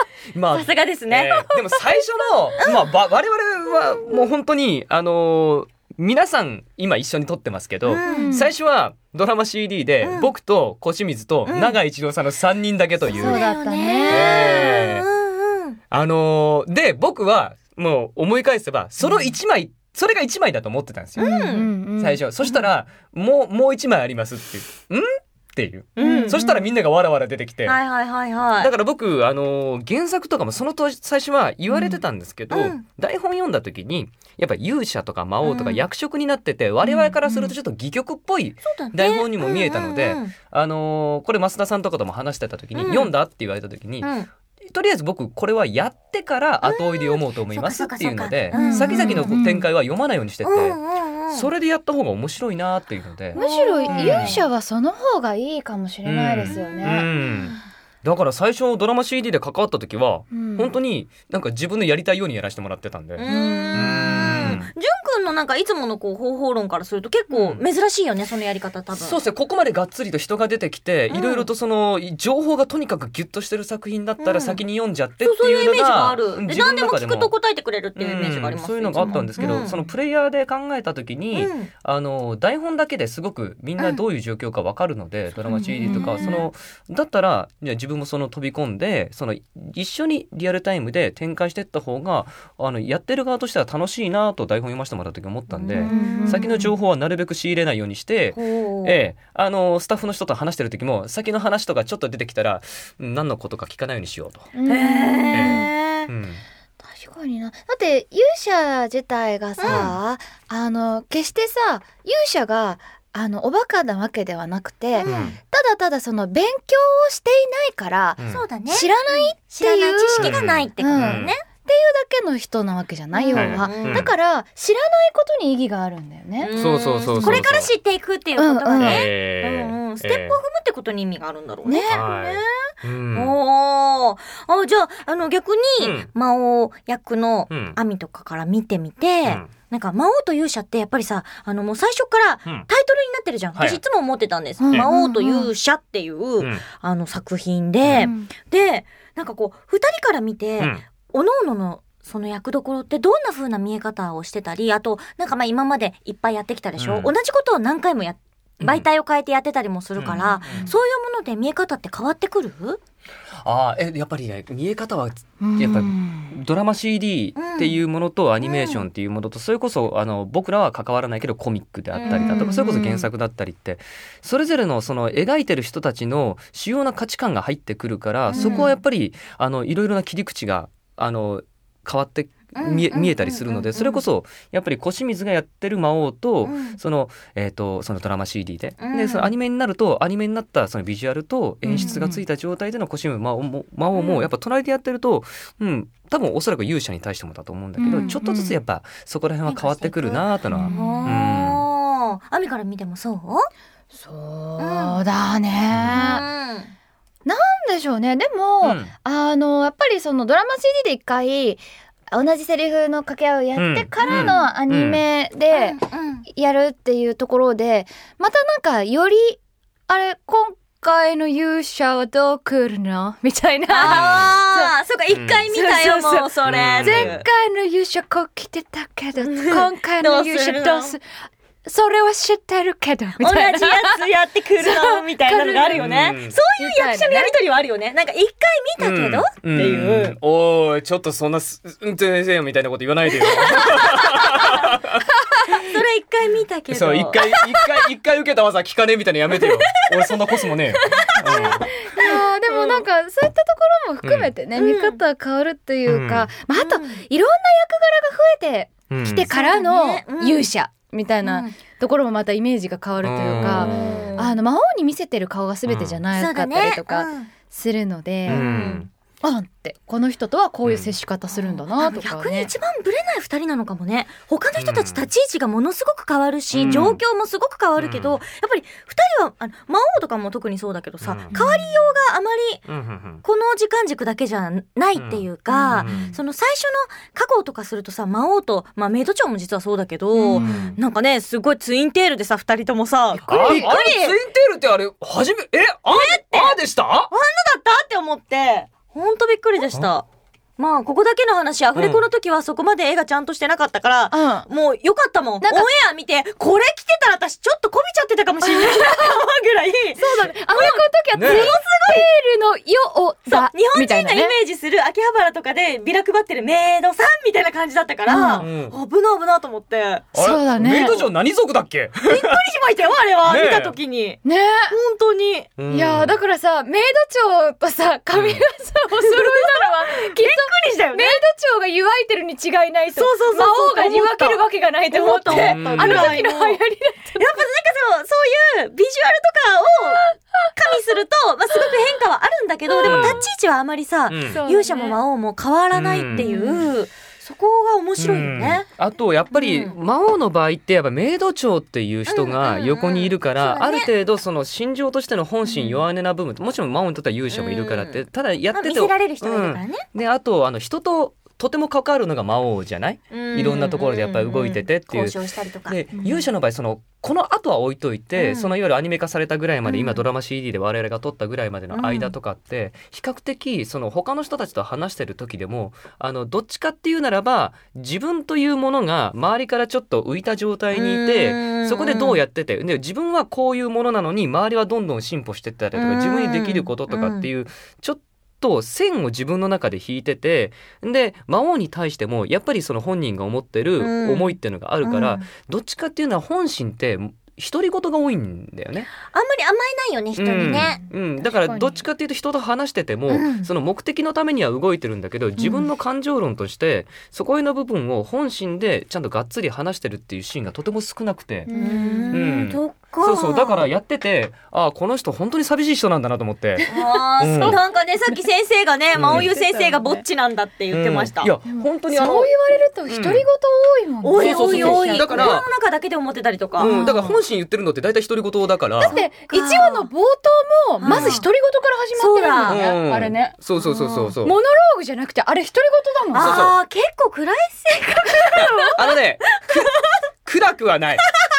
えまあ さすがですね。ええでも最初の、まあ、ば我々はもう本当に、あのー皆さん今一緒に撮ってますけど、うん最初はドラマ CD で、うん僕と小清水と永井一郎さんの3人だけという。そうだったねええうんうん。あのーで、僕は、もう思い返せば、その1枚、それが1枚だと思ってたんですよ。最初。そしたら、もう、もう1枚ありますっていう。んっていう。うんそしたらみんながわらわら出てきて。はいはいはいはい。だから僕、あのー原作とかもその当時最初は言われてたんですけど、うんうん台本読んだ時に、やっぱ勇者とか魔王とかうん役職になってて、我々からするとちょっと戯曲っぽいそうだね台本にも見えたのでうんうんあのーこれ増田さんとかとも話してた時に、うん読んだって言われた時に、うんうんとりあえず僕これはやってから後追いで読もうと思いますっていうので、うんうん先々の展開は読まないようにしてて、うんうんうんそれでやった方が面白いなっていうので、むしろうん勇者はその方がいいかもしれないですようね。ん、だから最初ドラマ CD で関わった時はうん本当になんか自分のやりたいようにやらせてもらってたんで、うーん。じゅんくんのなんかいつものこう方法論からすると結構珍しいよね、そのやり方多分。そうですねここまでがっつりと人が出てきて、うんいろいろとその情報がとにかくギュッとしてる作品だったうんら先に読んじゃってっそうてそういうイいメーうのジがあがる。で自何分のでも中で聞くとも。答えてくれるっていうイメージがありうんます。そういうのがあったんですけど、うんそのプレイヤーで考えた時に、うんあの台本だけですごくみんなどういう状況かわかるので、ドラマ CD とか、そのだったらじゃあ自分もその飛び込んでその一緒にリアルタイムで展開していった方があのやってる側としては楽しいなと台本読ませてもらった時思ったんで、うん先の情報はなるべく仕入れないようにして。ほうええ、あのスタッフの人と話してる時も先の話とかちょっと出てきたらうん何のことか聞かないようにしようと。うんへーうん確かにな。だって勇者自体がさ、あの決してさ勇者があのおバカなわけではなくて、うんただただその勉強をしていないから、うんそうだね。知らないだ知らない知識がないってことだうんね。けの人なわけじゃない、うん要は、うんだから知らないことに意義があるんだよね。んそうそうそうそうこれから知っていくっていうことがね。うええんうんステップを踏むってことに意味があるんだろうね。ねはいうんおーあじゃああの逆に、うん魔王役のうんアミとかから見てみて、うんなんか魔王と勇者ってやっぱりさあのもう最初からタイトルにうんなってるじゃん、はい私いつも思ってたんです、うん魔王と勇者っていう、うんあの作品で、うんでなんかこう二人から見て、うんおのおののその役どころってどんな風な見え方をしてたりあとなんかまあ今までいっぱいやってきたでしょ、うん同じことを何回もや媒体を変えてやってたりもするから、そういうもので見え方って変わってくる、ああえやっぱりね見え方はうんやっぱドラマ CD っていうものとアニメーションっていうものとそれこそあの僕らは関わらないけどコミックであったりだとうかんそれこそ原作だったりってそれぞれのその描いてる人たちの主要な価値観が入ってくるかんらそこはやっぱりあのいろいろな切り口があの変わって見え見えたりするのでそれこそやっぱり小清水がやってる魔王とうんその,、えー、とそのドラマ CD で,、うんでそのアニメになるとアニメになったそのビジュアルと演出がついた状態でのコシム魔王も魔王うんもやっぱ隣でやってると、うん、多分おそらく勇者に対してもだと思うんだけど、うんちょっとずつやっぱそこら辺は変わってくるなというのは、うんあーアミから見てもそう、そうだね。うんなんでしょうね。でも、うんあの、やっぱりそのドラマ CD で一回、同じセリフの掛け合いをやってからのアニメでやるっていうところで、またなんかより、あれ、今回の勇者はどう来るの みたいな。ああ、そうか、一回見たよ、そうそうそうもうそれ。前回の勇者こう来てたけど、今回の勇者どうするそれは知ってるけど、み 同じたやいな。つやってくるのみたいなのがあるよね。うんそういう役者のやりとりはあるよね。なんか一回見たけど、っていう。んおいちょっとそんなす運転せよみたいなこと言わないでよそれ一回見た けど。そう一回一回一回受けた技聞かねえみたいなのやめ てよ俺そんなコスもねえよ、あーでもなんかそういったところも含めてね、うん見方が変わるっていうか、まあ、あといろんな役柄が増えうんてきてからの勇者みたいうんなところもまたイメージが変わるといううか、んあの魔王に見せてる顔が全てじゃなそうかだったりねとかするので、うんあんってこの人とはこういう接し方するんだなとか逆にね。一番ブレない二人なのかもね他の人たち立ち位置がものすごく変わるし、うん状況もすごく変わるけど、うんやっぱり二人はあの魔王とかも特にそうだけどさ、うん変わりようがあまりうんうんこの時間軸だけじゃないっていうか、うんその最初の過去とかするとさ魔王と、まあ、メイド長も実はそうだけど、うんなんかねすごいツインテールでさ二人ともさこれあだっあれツインテールってあれ初めえああでしたたって思ってほんとびっくりでした。まあここだけの話アフレコの時はそこまで絵がちゃんとしてなかったから、うんもうよかったもん。オンエなんかア見て、これ着てたら私ちょっとこびちゃってたかもしれ ないなって思うぐらい。そうだね。あの時はねものすごいテールのよおそうだ、日本みたい人がなイねメージする秋葉原とかでビラ配ってるメイドさんみたいな感じだったから、う危んな危なと思って。あれそうだねメイド嬢何族だっけびっくりしましたよ、あれは。ねえ見た時に。ね本当に。いやーだからさメイド長とさ髪型を揃えたのはきっと びっくりしたよメイね。ド長が湯わいてるに違いないとそうそうそうそう魔王が湯わけるわけがないと思って思ったあ思のった時の流行りだったやっぱなんかそう、そういうビジュアルとかを加味する と、まあすごく変化はあるんだけど、でも立ち位置はあまりさ、そうだね勇者も魔王も変わらないっていう、そこが面白いよね。うんあとやっぱりう魔王の場合ってやっぱメイド長っていう人うんうんがうん横にいるから、そうだねある程度その心情としての本心弱音な部分もちろん魔王にとっては勇者もいるからって、うんただやまっあ、て見て、せられる人がいるからね。うんであとあの人ととても関わるのが魔王じゃない、いろんなところでやっぱり動いててっていう交渉したりとか。で勇者の場合そのこの後は置いといて、うんそのいわゆるアニメ化されたぐらいまで、うん今ドラマ CD で我々が撮ったぐらいまでの間とかって、比較的その他の人たちと話してる時でもあのどっちかっていうならば自分というものが周りからちょっと浮いた状態にいて、うんそこでどうやっててで自分はこういうものなのに周りはどんどん進歩してったりとか、うん自分にできることとかっていう、ちょっと線を自分の中で引いててで魔王に対してもやっぱりその本人が思ってうんる思いっていうのがあるから、うんどっちかっていうのは本心って独り言が多いんだよね。あんまり甘えないよね、人にね。うん、うんだからどっちかっていうと人と話してても、うんその目的のためには動いてるんだけど自分の感情論として、そこへの部分を本心でちゃんとがっつり話してるっていうシーンがとても少なくて。ううんそっか。そうそうだからやっててああこの人本当に寂しい人なんだなと思って。あーうんなんかね、さっき先生がね、うん真央優先生がぼっちなんだって言ってました。うんいや本当にあそのう言われると独り言多いもんね、おいそうおそういそうおい。だから心の中だけで思ってたりとか。うん、だから本心言ってるのって大体独り言だから。だって一話の冒頭もうんまず独り言から始まってるもんだうね、んあれねそうそうそうそうそう。モノローグじゃなくてあれ独り言だもんああ、結構暗いせいあのね、く暗くはない。